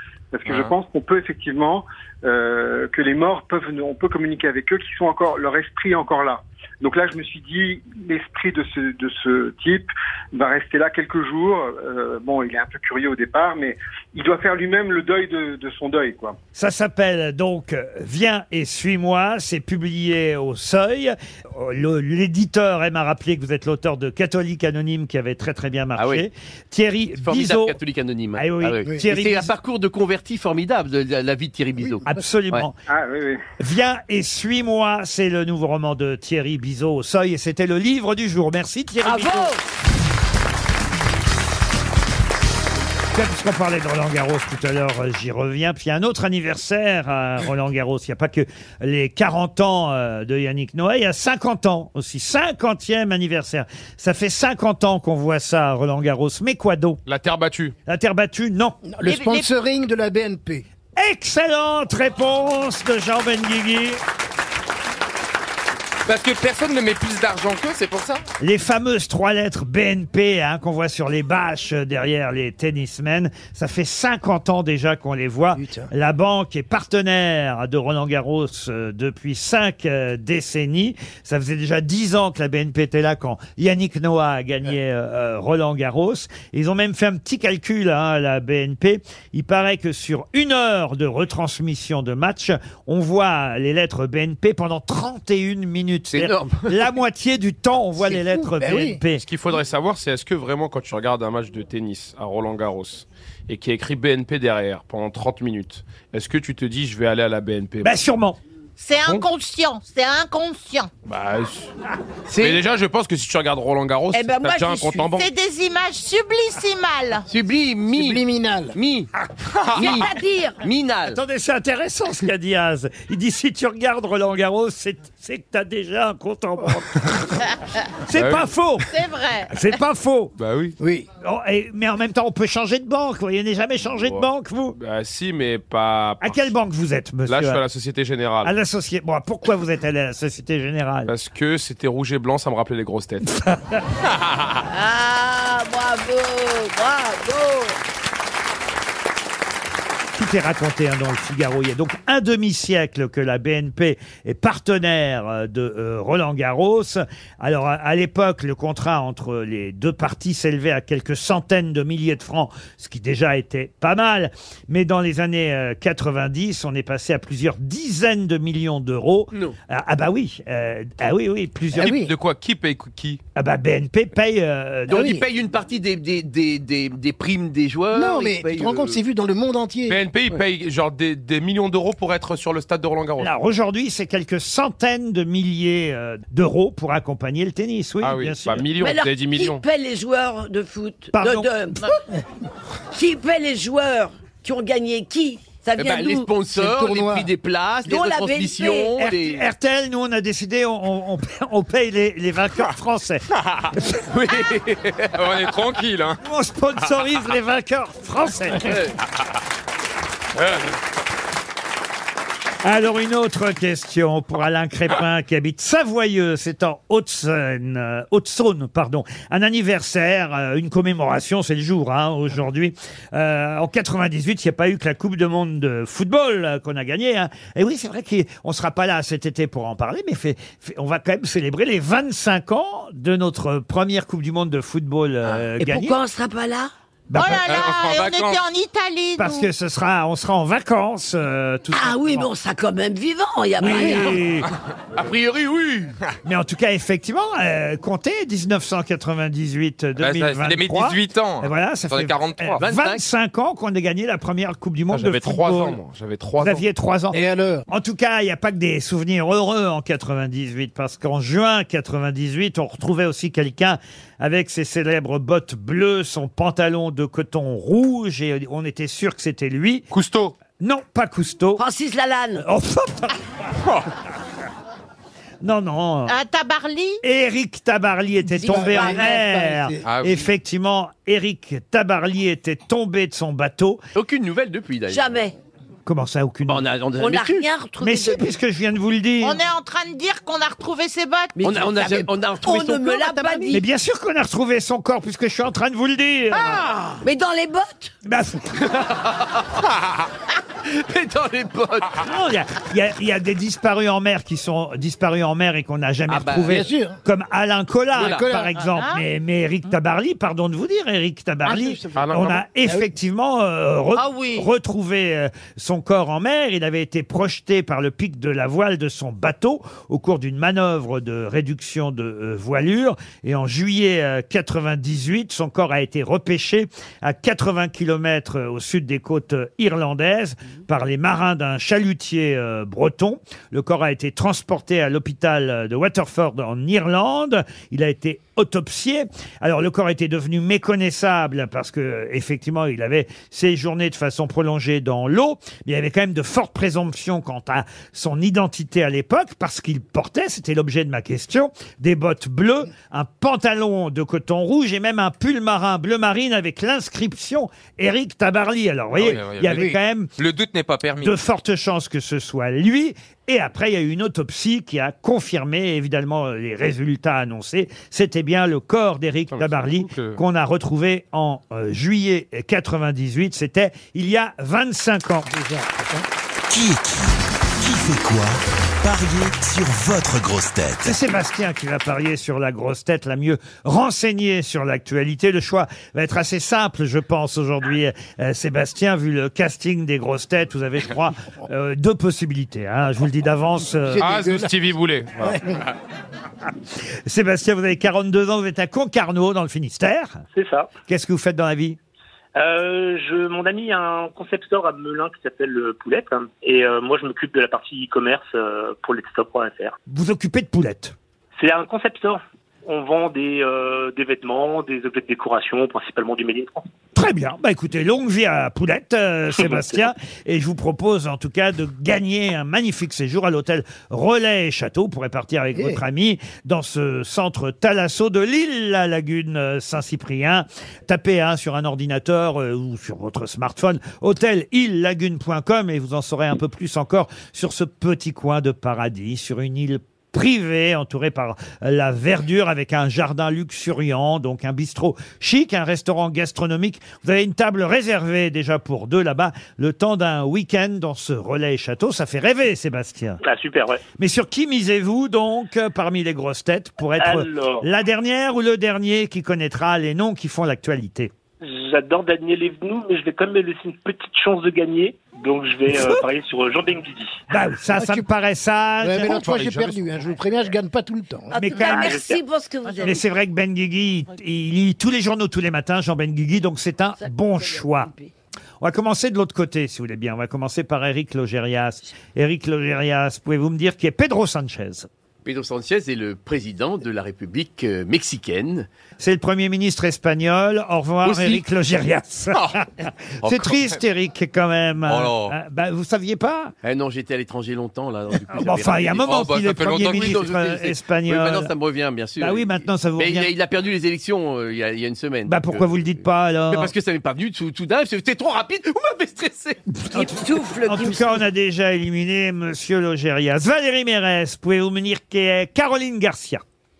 parce que Ouais. je pense qu'on peut effectivement euh, que les morts peuvent, on peut communiquer avec eux, qui sont encore leur esprit est encore là. Donc là, je me suis dit, l'esprit de ce de ce type va rester là quelques jours. Euh, bon, il est un peu curieux au départ, mais il doit faire lui-même le deuil de, de son deuil, quoi. Ça s'appelle donc euh, Viens et suis-moi. C'est publié au Seuil. Euh, le- L'éditeur aime à rappeler que vous êtes l'auteur de Catholique Anonyme qui avait très très bien marché. Thierry Ah Formidable Bizot. catholique anonyme. Ah oui, Et Thierry C'est un Bizot. parcours de converti formidable, de la, la vie de Thierry Bizot. absolument. Ah oui, oui. Viens et suis-moi. C'est le nouveau roman de Thierry Bizot au Seuil et c'était le livre du jour. Merci Thierry Bizot. Tiens, Puisqu'on parlait de Roland Garros tout à l'heure, euh, j'y reviens. Puis il y a un autre anniversaire à Roland Garros. Il n'y a pas que les 40 ans euh, de Yannick Noah, il y a 50 ans aussi. 50e anniversaire. Ça fait 50 ans qu'on voit ça à Roland Garros. Mais quoi donc La terre battue. La terre battue, non. Le sponsoring de la BNP. Excellente réponse de Jean Benguigui. Parce que personne ne met plus d'argent qu'eux, c'est pour ça Les fameuses trois lettres BNP hein, qu'on voit sur les bâches euh, derrière les tennismen, ça fait 50 ans déjà qu'on les voit. La banque est partenaire de Roland Garros euh, depuis cinq euh, décennies. Ça faisait déjà 10 ans que la BNP était là quand Yannick Noah a gagné euh, euh, Roland Garros. Ils ont même fait un petit calcul hein, à la BNP. Il paraît que sur une heure de retransmission de match, on voit les lettres BNP pendant 31 minutes. C'est énorme. La moitié du temps, on voit les lettres Ben BNP. Ce qu'il faudrait savoir, c'est est-ce que vraiment, quand tu regardes un match de tennis à Roland Garros et qui est écrit BNP derrière pendant 30 minutes, est-ce que tu te dis je vais aller à la BNP Bah sûrement. C'est inconscient, c'est inconscient. Bah, c'est... Mais déjà, je pense que si tu regardes Roland Garros, Eh ben, Oh, t'as moi, déjà j'y un compte en banque. C'est des images sublissimales. Sublimi. Subliminal. Mi. C'est-à-dire Minal. Attendez, c'est intéressant ce qu'a dit Az. Il dit si tu regardes Roland Garros, c'est c'est que t'as déjà un compte en banque. C'est Bah pas oui. faux. C'est vrai. C'est pas faux. Bah oui. Oui. Oh, et- mais en même temps, on peut changer de banque. Vous n'avez jamais changé de Ouais. banque, vous Bah si, mais pas. À quelle banque vous êtes, monsieur Là, je suis à la Société Générale. À l'associé. Bon, pourquoi vous êtes allé à la Société Générale Parce que c'était rouge et blanc, ça me rappelait les grosses têtes. Ah, bravo, bravo. Tout est raconté hein, dans le Figaro. Il y a donc un demi-siècle que la BNP est partenaire euh, de euh, Roland Garros. Alors à, à l'époque, le contrat entre les deux parties s'élevait à quelques centaines de milliers de francs, ce qui déjà était pas mal. Mais dans les années euh, 90, on est passé à plusieurs dizaines de millions d'euros. Non. Ah, ah bah oui, euh, ah oui, oui, plusieurs. oui. De quoi Qui paye qui Ah bah BNP paye. euh, Donc Ah oui. il paye une partie des, des, des, des, des primes des joueurs. Non, il mais tu paye, te rends euh, compte, c'est vu dans le monde entier. BNP, il paye genre des, des millions d'euros pour être sur le stade de Roland Garros. Alors aujourd'hui, c'est quelques centaines de milliers euh, d'euros pour accompagner le tennis, oui, ah oui, bien sûr. pas millions, Mais vous alors, avez dit millions. qui paie les joueurs de foot Pardon. De- de- Qui paie les joueurs qui ont gagné Qui Ça eh vient ben, les d'où C'est sponsors, le les tournoi. prix des places, les Dont la retransmissions, R- les... RTL, nous, on a décidé, on, on- on paye les, les vainqueurs français. Oui, on est tranquille. Hein. Nous, on sponsorise les vainqueurs français. Ah, Alors, une autre question pour Alain Crépin qui habite Savoyeux, c'est en Haute-Saône, euh, Haute-Saône, pardon. Un anniversaire, euh, une commémoration, c'est le jour, hein, aujourd'hui. Euh, en 98, il n'y a pas eu que la Coupe du Monde de football euh, qu'on a gagnée. hein. Et oui, c'est vrai qu'on ne sera pas là cet été pour en parler, mais fait- fait- on va quand même célébrer les 25 ans de notre première Coupe du Monde de football euh, Ah. Et gagnée. pourquoi on sera pas là Bah, oh là bah, là, et on on sera en était en vacances. Italie. Parce nous. que ce sera, on sera en vacances. euh, tout Ah oui, mais on sera quand même vivant, il y a Oui. pas A priori, oui. Mais en tout cas, effectivement, euh, comptez 1998 Ah ben, ça- 2023. c'est les 18 ans. Et voilà, ça J'en ai fait 43. euh, 25 ans qu'on a gagné la première Coupe du Monde Ah, j'avais de trois football. ans, moi. J'avais trois Vous ans. aviez 3 ans. Et alors En tout cas, il n'y a pas que des souvenirs heureux en 98 parce qu'en juin 98, on retrouvait aussi quelqu'un avec ses célèbres bottes bleues, son pantalon de coton rouge et on était sûr que c'était lui. Cousteau Non, pas Cousteau. Oh, Francis Lalanne. Non, non. À Tabarly Éric Tabarly était tombé en Disparaît, mer. paraît-il. Ah oui. Effectivement, Éric Tabarly était tombé de son bateau. Aucune nouvelle depuis d'ailleurs. Jamais. Comment ça, aucune On n'a On n'a rien retrouvé Mais si, de- puisque je viens de vous le dire. On est en train de dire qu'on a retrouvé ses bottes. Mais bien sûr qu'on a retrouvé son corps, puisque je suis en train de vous le dire. Ah Mais dans les bottes Bah, Mais dans les bottes non, il y a- il y, a- il y a des disparus en mer qui sont disparus en mer et qu'on n'a jamais Ah bah, retrouvés. bien sûr. Comme Alain Collat, Voilà. par Collat. exemple. Ah. mais, mais Eric Tabarly, pardon de vous dire, Eric Tabarly, Ah, je sais pas. on Alain, a comment effectivement euh, re- Ah oui. retrouvé euh, son corps en mer. Il avait été projeté par le pic de la voile de son bateau au cours d'une manœuvre de réduction de euh, voilure. Et en juillet euh, 98, son corps a été repêché à 80 km au sud des côtes euh, irlandaises par les marins d'un chalutier euh, breton. Le corps a été transporté à l'hôpital euh, de Waterford en Irlande. Il a été autopsié. Alors le corps était devenu méconnaissable parce que euh, effectivement il avait séjourné de façon prolongée dans l'eau, mais il y avait quand même de fortes présomptions quant à son identité à l'époque parce qu'il portait, c'était l'objet de ma question, des bottes bleues, un pantalon de coton rouge et même un pull marin bleu marine avec l'inscription Éric Tabarly. Alors vous voyez, Ah oui, il y avait quand même Le doute n'est pas permis. de fortes chances que ce soit lui. Et après, il y a eu une autopsie qui a confirmé, évidemment, les résultats annoncés. C'était bien le corps d'Éric Tabarly qu'on a retrouvé en euh, juillet 98. C'était il y a 25 ans. Qui est qui Qui fait quoi Pariez sur votre grosse tête. C'est Sébastien qui va parier sur la grosse tête, la mieux renseignée sur l'actualité. Le choix va être assez simple, je pense, aujourd'hui. Euh, Sébastien, vu le casting des grosses têtes, vous avez, je crois, euh, deux possibilités. hein. Je vous le dis d'avance. euh, Ah, c'est Stevie Boulet. Voilà. Sébastien, vous avez 42 ans, vous êtes à Concarneau, dans le Finistère. C'est ça. Qu'est-ce que vous faites dans la vie Euh, je, mon ami a un concept store à Melun qui s'appelle euh, Poulette. hein, et euh, moi, je m'occupe de la partie e-commerce euh, pour letstop.fr. Vous occupez de poulettes. C'est un concept store. On vend des, euh, des vêtements, des objets de décoration, principalement du Made in France. Très bien. Bah écoutez, longue vie à Poulette, euh, Sébastien. Et je vous propose en tout cas de gagner un magnifique séjour à l'hôtel Relais et Château. Vous pourrez partir avec Eh. votre ami dans ce centre Thalasso de l'île, la lagune euh, Saint-Cyprien. Tapez hein, sur un ordinateur euh, ou sur votre smartphone hôtelillelagune.com et vous en saurez un peu plus encore sur ce petit coin de paradis, sur une île privé, entouré par la verdure avec un jardin luxuriant, donc un bistrot chic, un restaurant gastronomique. Vous avez une table réservée déjà pour deux là-bas, le temps d'un week-end dans ce relais château. Ça fait rêver, Sébastien. Ah, super, ouais. Mais sur qui misez-vous donc euh, parmi les grosses têtes pour être Alors. la dernière ou le dernier qui connaîtra les noms qui font l'actualité J'adore Daniel Evenou, mais je vais quand même me laisser une petite chance de gagner. Donc, je vais euh, parier sur euh, Jean Benguidi. Bah oui, ça, ça me paraît sage. Ouais, mais l'autre fois, j'ai perdu. hein, je vous préviens, je gagne pas tout le temps. hein. Mais tout cas, quand même- merci Bah, pour ce que vous Mais c'est vrai que Ben Guigui, il lit tous les journaux tous les matins, Jean Ben Guigui, donc c'est un bon choix. On va commencer de l'autre côté, si vous voulez bien. On va commencer par Eric Logérias. Eric Logérias, pouvez-vous me dire qui est Pedro Sanchez Pedro Sanchez est le président de la République euh, mexicaine. C'est le Premier ministre espagnol. Au revoir, Aussi. Eric Logérias. Oh, c'est quand triste, Eric, quand même. Oh non. Ah, bah, vous saviez pas Eh non, j'étais à l'étranger longtemps là. donc, du coup, Ah, bah, j'avais Oh, enfin, il y a un raté. moment qu'il est Premier Oui, ministre euh, non, je sais, je sais. espagnol. Oui, maintenant, ça me revient, bien sûr. Bah oui, maintenant, ça vous Mais revient. il a, il a perdu les élections euh, il, y a, il y a une semaine. Bah, pourquoi vous le dites pas, alors euh, Mais parce que ça m'est pas venu tout, tout d'un. coup, C'était trop rapide. Vous m'avez stressé. En tout cas, on a déjà éliminé Monsieur Logérias. Valérie Mérès, pouvez-vous me dire qui est Caroline Garcia